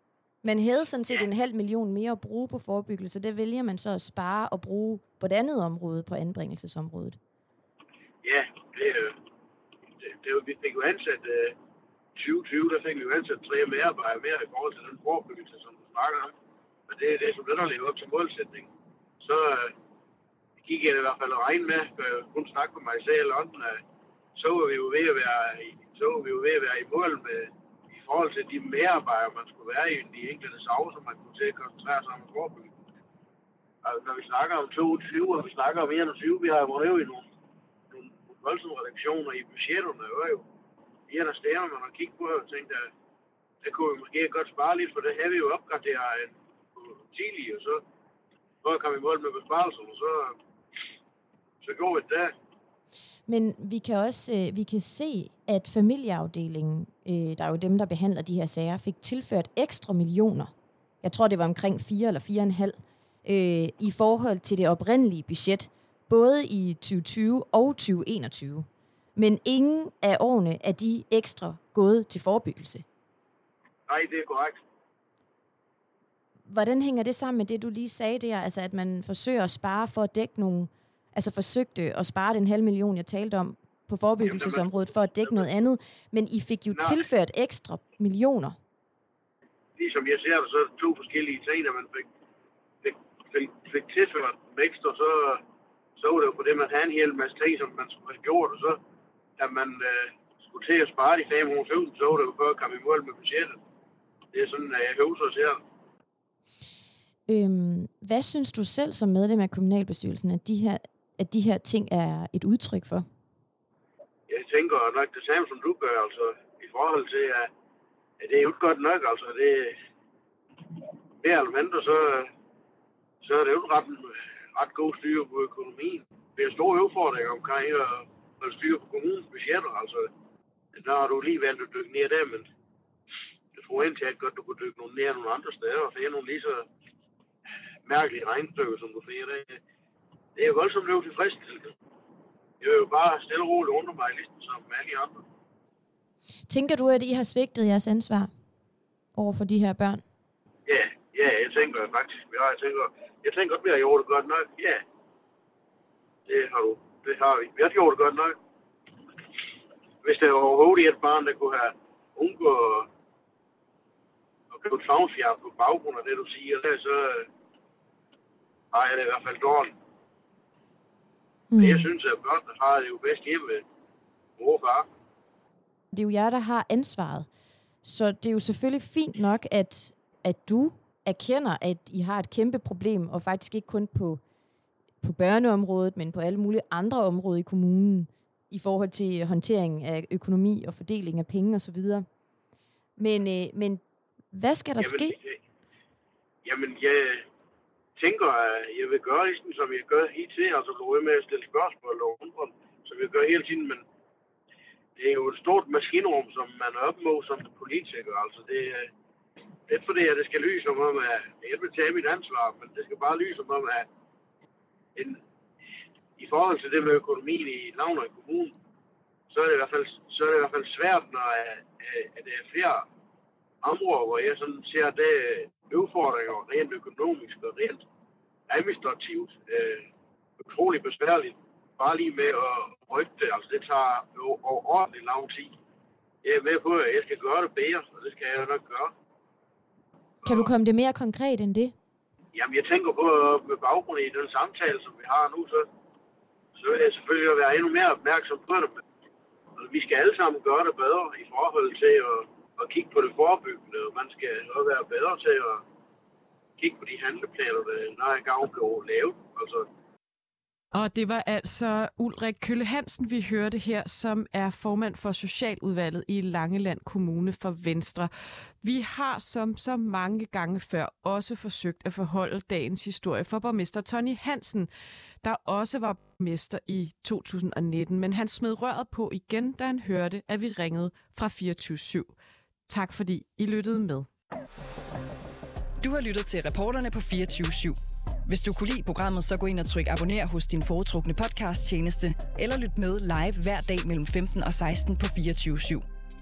Man havde sådan set en halv million mere at bruge på forebyggelse. Det vælger man så at spare og bruge på et andet område, på anbringelsesområdet. Ja, det, det, det, vi fik jo ansat øh, uh, 2020, der fik vi jo ansat tre medarbejdere mere i forhold til den forebyggelse, som du snakker om. Men det er det, som den har op til målsætningen. Så uh, gik jeg i hvert fald og regne med, for hun snakke med mig selv om, uh, så var vi jo ved at være så var vi jo ved at være i mål med, i forhold til de medarbejdere, man skulle være i de enkelte sove, som man kunne til at koncentrere sig om at forebygge. Altså, når vi snakker om 22, og vi snakker om 21, vi har jo i nogle, nogle voldsomme reduktioner i budgetterne, var jo en af stederne, man har kigget på og tænkt, at det kunne vi måske godt spare lidt, for det havde vi jo opgraderet en tidligere, så så kan vi mål med besparelserne, så, så går vi der. Men vi kan også øh, vi kan se, at familieafdelingen, øh, der er jo dem, der behandler de her sager, fik tilført ekstra millioner. Jeg tror, det var omkring 4 eller 4,5 øh, i forhold til det oprindelige budget, både i 2020 og 2021. Men ingen af årene er de ekstra gået til forebyggelse. Nej, det er korrekt. Hvordan hænger det sammen med det, du lige sagde der? Altså, at man forsøger at spare for at dække nogle altså forsøgte at spare den halv million, jeg talte om, på forebyggelsesområdet for at dække noget andet, men I fik jo Nej. tilført ekstra millioner. Ligesom jeg ser det, så er det to forskellige ting, at man fik, fik, fik, fik tilført ekstra, så, så var det jo på det, man havde en hel masse ting, som man skulle have gjort, og så da man øh, skulle til at spare de 500.000, så var det jo før at komme i mål med budgettet. Det er sådan, at jeg husker ser det. Øhm, hvad synes du selv som medlem af kommunalbestyrelsen, at de her at de her ting er et udtryk for? Jeg tænker nok det samme, som du gør, altså i forhold til, at, at det er jo ikke godt nok, altså det, det er mindre, så, så er det jo ret, ret god styr på økonomien. Det er store udfordringer omkring at holde styr på kommunens budgetter, altså der har du lige valgt at dykke ned der, men jeg tror egentlig, at godt du kunne dykke nogle ned nogle andre steder, og finde nogle lige så mærkelige regnstykker, som du finder der det er voldsomt blevet tilfredsstillende. Jeg vil jo bare stille og roligt under mig listen som alle andre. Tænker du, at I har svigtet jeres ansvar over for de her børn? Ja, ja, jeg tænker faktisk, ja, jeg tænker, jeg tænker godt, vi har gjort det godt nok. Ja, det har du. Det har vi. Vi har gjort det godt nok. Hvis det var overhovedet et barn, der kunne have undgået at blive travlfjernet på baggrund af det, du siger, så har jeg det i hvert fald dårligt. Mm. Men jeg synes, at børnene har det jo bedst hjemme med mor og far. Det er jo jer, der har ansvaret. Så det er jo selvfølgelig fint nok, at, at du erkender, at I har et kæmpe problem, og faktisk ikke kun på, på børneområdet, men på alle mulige andre områder i kommunen, i forhold til håndtering af økonomi og fordeling af penge osv. Men, øh, men hvad skal der jamen, ske? Jamen, jeg, tænker, at jeg vil gøre ligesom, som jeg gør hele tiden, altså gå med at stille spørgsmål og undre, som jeg gør hele tiden, men det er jo et stort maskinrum, som man er op mod som politiker, altså det, det er fordi, at det skal lyse som om, at jeg vil tage mit ansvar, men det skal bare lyse som om, at en, i forhold til det med økonomien i Lavner i kommunen, så er det i hvert fald, så er det i hvert fald svært, når at, at det er flere områder, hvor jeg sådan ser, det udfordringer rent økonomisk og rent administrativt øh, utrolig besværligt. Bare lige med at rykke det, altså det tager overordentligt lang tid. Jeg er med på, at jeg skal gøre det bedre, og det skal jeg nok gøre. Kan du komme det mere konkret end det? Jamen, jeg tænker på, med baggrund i den samtale, som vi har nu, så, så vil jeg selvfølgelig være endnu mere opmærksom på det. Altså, vi skal alle sammen gøre det bedre i forhold til at at kigge på det forebyggende, man skal også være bedre til at kigge på de handleplaner, der er gang blev lavet. Altså, og det var altså Ulrik Kølle Hansen, vi hørte her, som er formand for Socialudvalget i Langeland Kommune for Venstre. Vi har som så mange gange før også forsøgt at forholde dagens historie for borgmester Tony Hansen, der også var borgmester i 2019, men han smed røret på igen, da han hørte, at vi ringede fra 24 /7. Tak fordi I lyttede med. Du har lyttet til reporterne på 24 /7. Hvis du kunne lide programmet, så gå ind og tryk abonner hos din foretrukne podcast-tjeneste, eller lyt med live hver dag mellem 15 og 16 på 24 /7.